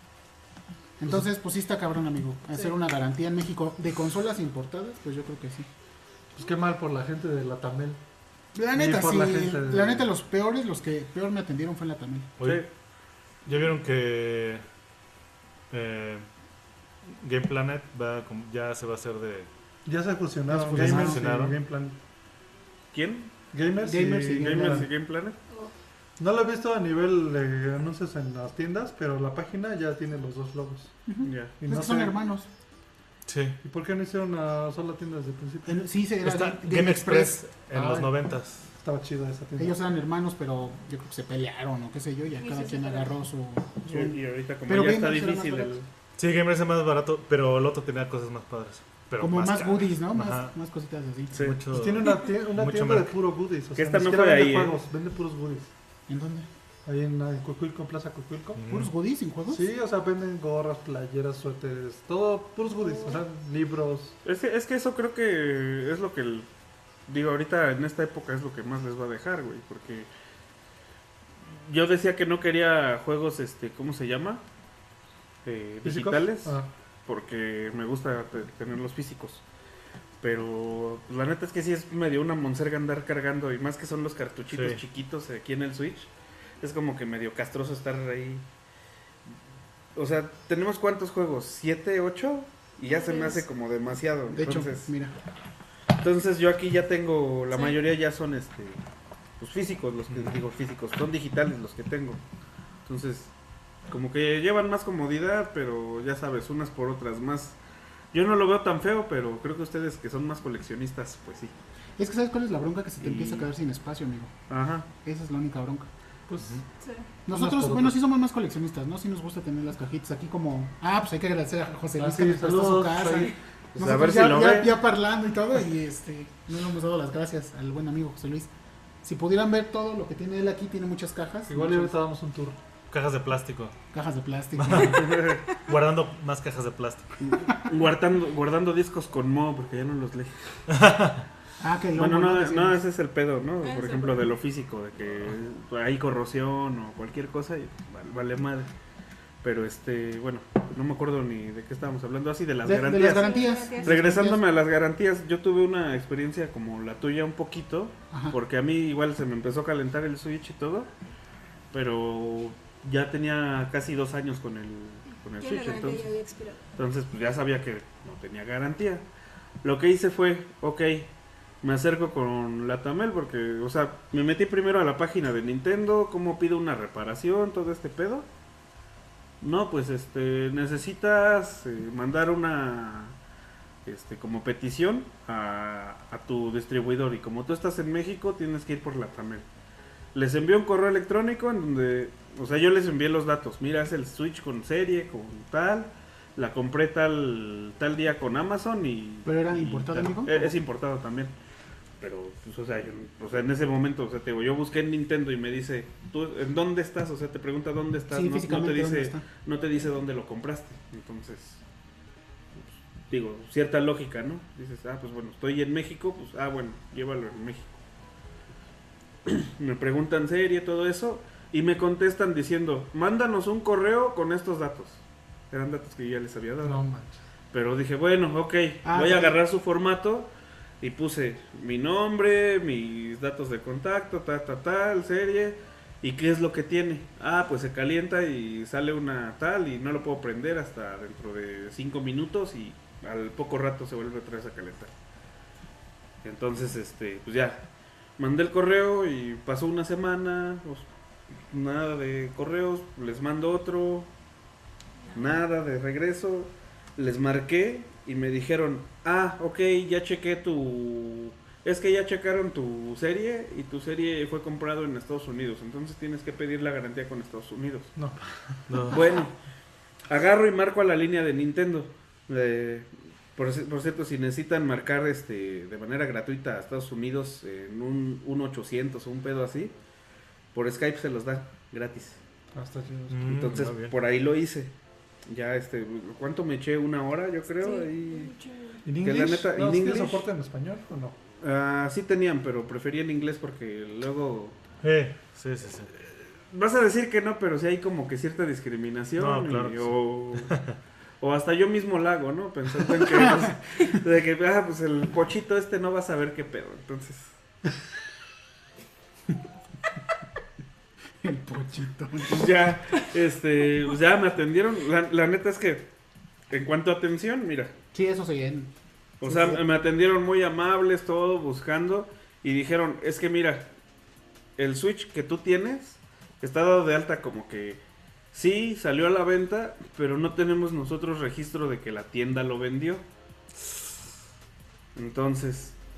Entonces, pues sí está cabrón, amigo. Hacer una garantía en México de consolas importadas, pues yo creo que sí. Pues qué mal por la gente de la Tamel. La Ni neta, por sí. la La, gente de- neta, los peores, los que peor me atendieron fue la Tamil. Oye, ¿ya vieron que eh, Game Planet va a com- ya se va a hacer de... Ya se fusionaron. Ya se gamers y fusionaron. Game Plan- ¿Quién? Gamers, Gamers y, y Game ¿Gamers Plan. y Game Planet? No lo he visto a nivel de anuncios en las tiendas, pero la página ya tiene los dos logos. Ya. Y Es no que son sé- hermanos. Sí. ¿Y por qué no hicieron una sola tienda desde el principio? En- sí, se- era Está Game- Game, Express, en Ah, los bueno. noventas. Estaba chida esa tienda. Ellos eran hermanos, pero yo creo que se pelearon o qué sé yo, y a Y cada se quien separaron. agarró su. su- Y, y ahorita como Pero ya está Gamers era más difícil el... barato. Sí, Game Express es más barato, pero el otro tenía cosas más padres. Pero como más caras. goodies, ¿no? Ajá. Más, más cositas así. Sí. Mucho- Pues tiene una, tie- una Mucho tienda de marca. puro goodies. O Que sea, esta ni no siquiera fue vende ahí, ¿eh? juegos, vende puros goodies. ¿En dónde? Ahí en, en Cuicuilco, en Plaza Cuicuilco. Mm. ¿Puros goodies sin juegos? Sí, o sea, venden gorras, playeras, suéteres, todo puros goodies. O sea, libros. Es que, es que eso creo que es lo que... el- digo, ahorita en esta época es lo que más les va a dejar, güey. Porque yo decía que no quería juegos, este, ¿cómo se llama? Eh, físicos. digitales. Ah, porque me gusta te- tener los físicos. Pero pues, la neta es que sí es medio una monserga andar cargando y más que son los cartuchitos Sí. chiquitos aquí en el Switch, es como que medio castroso estar ahí. O sea, tenemos cuántos juegos, siete, ocho y ya se me hace como demasiado. De hecho, entonces, mira. entonces yo aquí ya tengo, la Sí. mayoría ya son este, pues físicos, los que digo físicos, son digitales los que tengo. Entonces, como que llevan más comodidad, pero ya sabes, unas por otras más. Yo no lo veo tan feo, pero creo que ustedes que son más coleccionistas, pues sí. Es que ¿sabes cuál es la bronca? Que se te Mm. Y- empieza a quedar sin espacio, amigo. Ajá. Esa es la única bronca. pues Nosotros, por bueno, otras. sí somos más coleccionistas, ¿no? Sí nos gusta tener las cajitas aquí como... Ah, pues hay que agradecer a José Ah, Luis sí, que nos prestó su saludos, casa. ahí. Pues a Nosotros ver si ya, lo ya- ve. ya parlando y todo, y este, no le hemos dado las gracias al buen amigo José Luis. Si pudieran ver todo lo que tiene él aquí, tiene muchas cajas. igual y muchas ahorita damos un tour. Cajas de plástico. Cajas de plástico. Guardando más cajas de plástico. Guardando, guardando discos con Mo, porque ya no los leí. ah, que luego Bueno, no, te no, sirve. ese es el pedo, ¿no? Ah, Por sí. ejemplo, de lo físico, de que hay corrosión o cualquier cosa y val- vale madre. Pero este, bueno, no me acuerdo ni de qué estábamos hablando, así de las De- de, garantías. las garantías. Garantías. Regresándome a las garantías, yo tuve una experiencia como la tuya un poquito, Ajá. porque a mí igual se me empezó a calentar el Switch y todo, pero ya tenía casi dos años con el, con el Yo la Switch, garantía entonces... ya había expirado. Entonces, pues ya sabía que no tenía garantía. Lo que hice fue, ok, me acerco con la Tamel porque, o sea, me metí primero a la página de Nintendo, cómo pido una reparación, todo este pedo. No, pues este, necesitas eh, mandar una, este, como petición a, a tu distribuidor y como tú estás en México, tienes que ir por la Tamel. Les envié un correo electrónico en donde, o sea, yo les envié los datos. Mira, es el Switch con serie, con tal. La compré tal, tal día con Amazon y... ¿Pero era y importado tal. en México? Eh, Es importado también. Pero, pues, o, sea, yo- o sea, en ese momento, o sea, te digo, yo busqué en Nintendo y me dice, ¿tú en dónde estás? O sea, te pregunta dónde estás. Sí, no- no, físicamente, te dice, ¿dónde está? no te dice dónde lo compraste. Entonces, pues, digo, cierta lógica, ¿no? Dices, ah, pues bueno, estoy en México, pues, ah, bueno, llévalo en México. me preguntan serie, todo eso, y me contestan diciendo, mándanos un correo con estos datos. Eran datos que yo ya les había dado. No manches. Pero dije, bueno, ok, Ah, voy a pero- agarrar su formato y puse mi nombre, mis datos de contacto, ta, ta, tal, serie. ¿Y qué es lo que tiene? Ah, pues se calienta y sale una tal y no lo puedo prender hasta dentro de 5 minutos y al poco rato se vuelve otra vez a calentar. Entonces, este, pues ya, mandé el correo y pasó una semana, pues, nada de correos, les mando otro, nada de regreso, les marqué y me dijeron, ah, ok, ya chequé tu... Es que ya checaron tu serie y tu serie fue comprado en Estados Unidos, entonces tienes que pedir la garantía con Estados Unidos. No. Bueno, agarro y marco a la línea de Nintendo. Eh, por, ci- por cierto, si necesitan marcar este de manera gratuita a Estados Unidos en un, un 800 o un pedo así, por Skype se los da gratis. Hasta aquí. Mm, Entonces, muy bien. por ahí lo hice. Ya, este, ¿cuánto me eché? Una hora, yo creo. Sí, ahí. mucho. ¿En Que la inglés? neta, no, ¿sí ¿in tiene English? soporte en español o no? Ah, sí tenían, pero prefería en inglés porque luego... Eh, sí, sí, sí. Vas a decir que no, pero sí hay como que cierta discriminación. No, claro y- que sí. o, o hasta yo mismo la hago, ¿no? Pensando en que, pues, de que ah, pues el pochito este no va a saber qué pedo. Entonces, El pochito. pues ya, este, pues ya me atendieron. La, la neta es que, en cuanto a atención, mira, Sí, eso se bien. O Sí, sea, sí. me atendieron muy amables, todo, buscando. Y dijeron, es que mira, el Switch que tú tienes está dado de alta como que sí, salió a la venta, pero no tenemos nosotros registro de que la tienda lo vendió. Entonces,